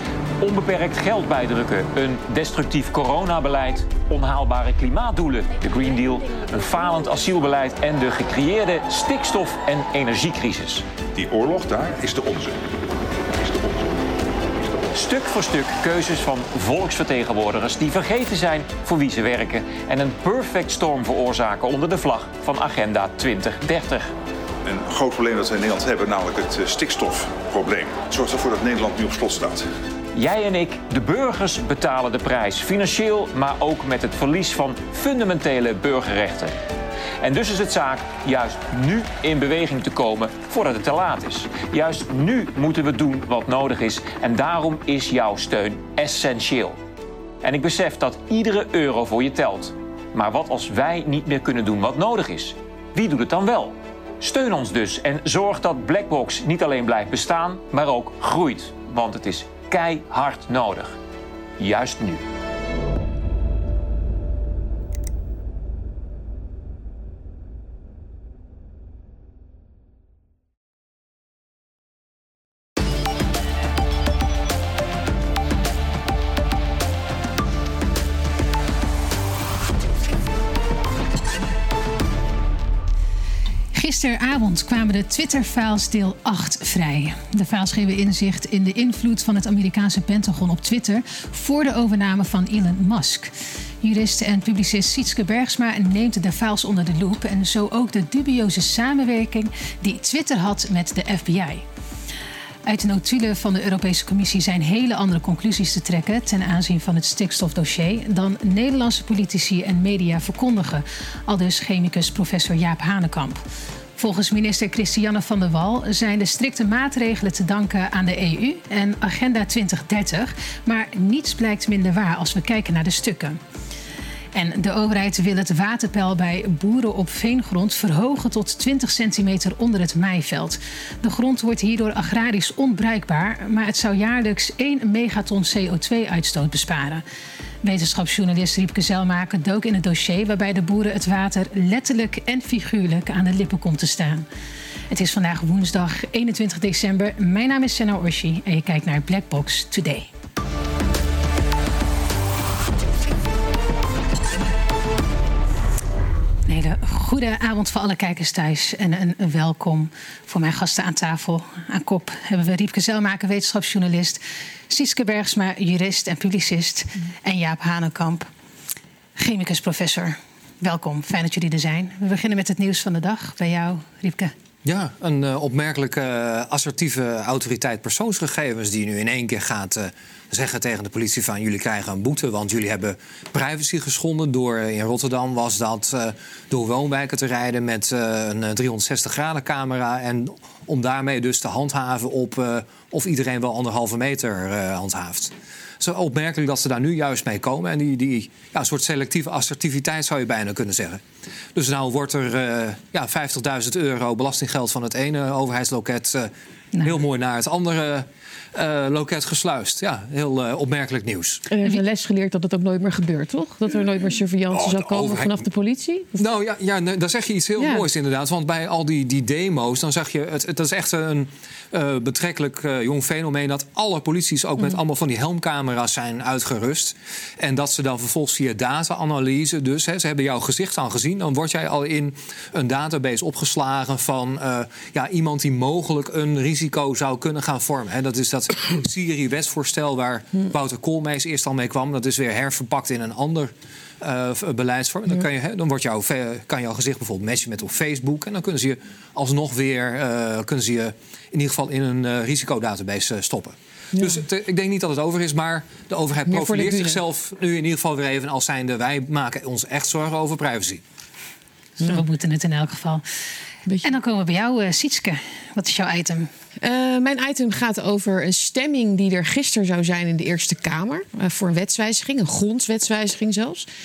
Onbeperkt geld bijdrukken, een destructief coronabeleid, onhaalbare klimaatdoelen, de Green Deal, een falend asielbeleid en de gecreëerde stikstof- en energiecrisis. Die oorlog daar is de onze. Stuk voor stuk keuzes van volksvertegenwoordigers die vergeten zijn voor wie ze werken en een perfect storm veroorzaken onder de vlag van Agenda 2030. Een groot probleem dat we in Nederland hebben, namelijk het eh, stikstofprobleem. Het zorgt ervoor dat Nederland nu op slot staat. Jij en ik, de burgers, betalen de prijs. Financieel, maar ook met het verlies van fundamentele burgerrechten. En dus is het zaak juist nu in beweging te komen voordat het te laat is. Juist nu moeten we doen wat nodig is. En daarom is jouw steun essentieel. En ik besef dat iedere euro voor je telt. Maar wat als wij niet meer kunnen doen wat nodig is? Wie doet het dan wel? Steun ons dus en zorg dat Blackbox niet alleen blijft bestaan, maar ook groeit. Want het is keihard nodig. Juist nu. Gisteravond kwamen de Twitter-files deel 8 vrij. De files geven inzicht in de invloed van het Amerikaanse Pentagon op Twitter voor de overname van Elon Musk. Jurist en publicist Sietske Bergsma neemt de files onder de loep en zo ook de dubieuze samenwerking die Twitter had met de FBI. Uit de notulen van de Europese Commissie zijn hele andere conclusies te trekken ten aanzien van het stikstofdossier dan Nederlandse politici en media verkondigen, aldus chemicus professor Jaap Hanekamp. Volgens minister Christiane van der Wal zijn de strikte maatregelen te danken aan de EU en Agenda 2030, maar niets blijkt minder waar als we kijken naar de stukken. En de overheid wil het waterpeil bij boeren op veengrond verhogen tot 20 centimeter onder het maaiveld. De grond wordt hierdoor agrarisch onbruikbaar, maar het zou jaarlijks 1 megaton CO2-uitstoot besparen. Wetenschapsjournalist Riepke Zelmaker dook in het dossier waarbij de boeren het water letterlijk en figuurlijk aan de lippen komt te staan. Het is vandaag woensdag 21 december. Mijn naam is Senna Orshi en je kijkt naar Blackbox Today. Hele goede avond voor alle kijkers thuis en een, welkom voor mijn gasten aan tafel. Aan kop hebben we Riepke Zelmaker, wetenschapsjournalist, Sietske Bergsma, jurist en publicist en Jaap Hanenkamp, chemicus professor. Welkom, fijn dat jullie er zijn. We beginnen met het nieuws van de dag. Bij jou, Riepke. Ja, een uh, opmerkelijke uh, assertieve autoriteit persoonsgegevens die nu in één keer gaat uh, zeggen tegen de politie van jullie krijgen een boete, want jullie hebben privacy geschonden door in Rotterdam was dat door woonwijken te rijden met een 360 graden camera en om daarmee dus te handhaven op of iedereen wel anderhalve meter handhaaft. Zo opmerkelijk dat ze daar nu juist mee komen. En die, die ja, soort selectieve assertiviteit zou je bijna kunnen zeggen. Dus nou wordt er uh, ja, 50.000 euro belastinggeld van het ene overheidsloket uh, nou. heel mooi naar het andere uh, loket gesluist. Ja, heel uh, opmerkelijk nieuws. En er is een les geleerd dat het ook nooit meer gebeurt, toch? Dat er nooit meer surveillance oh, zou komen overheid... vanaf de politie? Nou ja, ja nee, daar zeg je iets heel ja. moois inderdaad. Want bij al die, die demo's, dan zeg je... Het, het is echt een uh, betrekkelijk jong fenomeen... dat alle polities ook mm. met allemaal van die helmcamera's zijn uitgerust. En dat ze dan vervolgens via data-analyse... dus hè, ze hebben jouw gezicht al gezien... dan word jij al in een database opgeslagen van... ja, iemand die mogelijk een risico zou kunnen gaan vormen. Hè. Dat is dat Syrië-wetsvoorstel waar Wouter Koolmees eerst al mee kwam. Dat is weer herverpakt in een ander uh, beleidsvorm. Dan, kan, je, dan wordt jouw, kan jouw gezicht bijvoorbeeld matchen met op Facebook. En dan kunnen ze je alsnog weer uh, kunnen ze je in ieder geval in een uh, risicodatabase stoppen. Ja. Dus het, ik denk niet dat het over is, maar de overheid Meer profileert zichzelf nu in ieder geval weer even als zijnde... wij maken ons echt zorgen over privacy. Dus we moeten het in elk geval. En dan komen we bij jou, Sietske. Wat is jouw item? Uh, mijn item gaat over een stemming die er gisteren zou zijn in de Eerste Kamer. Uh, voor een wetswijziging, een grondwetswijziging zelfs.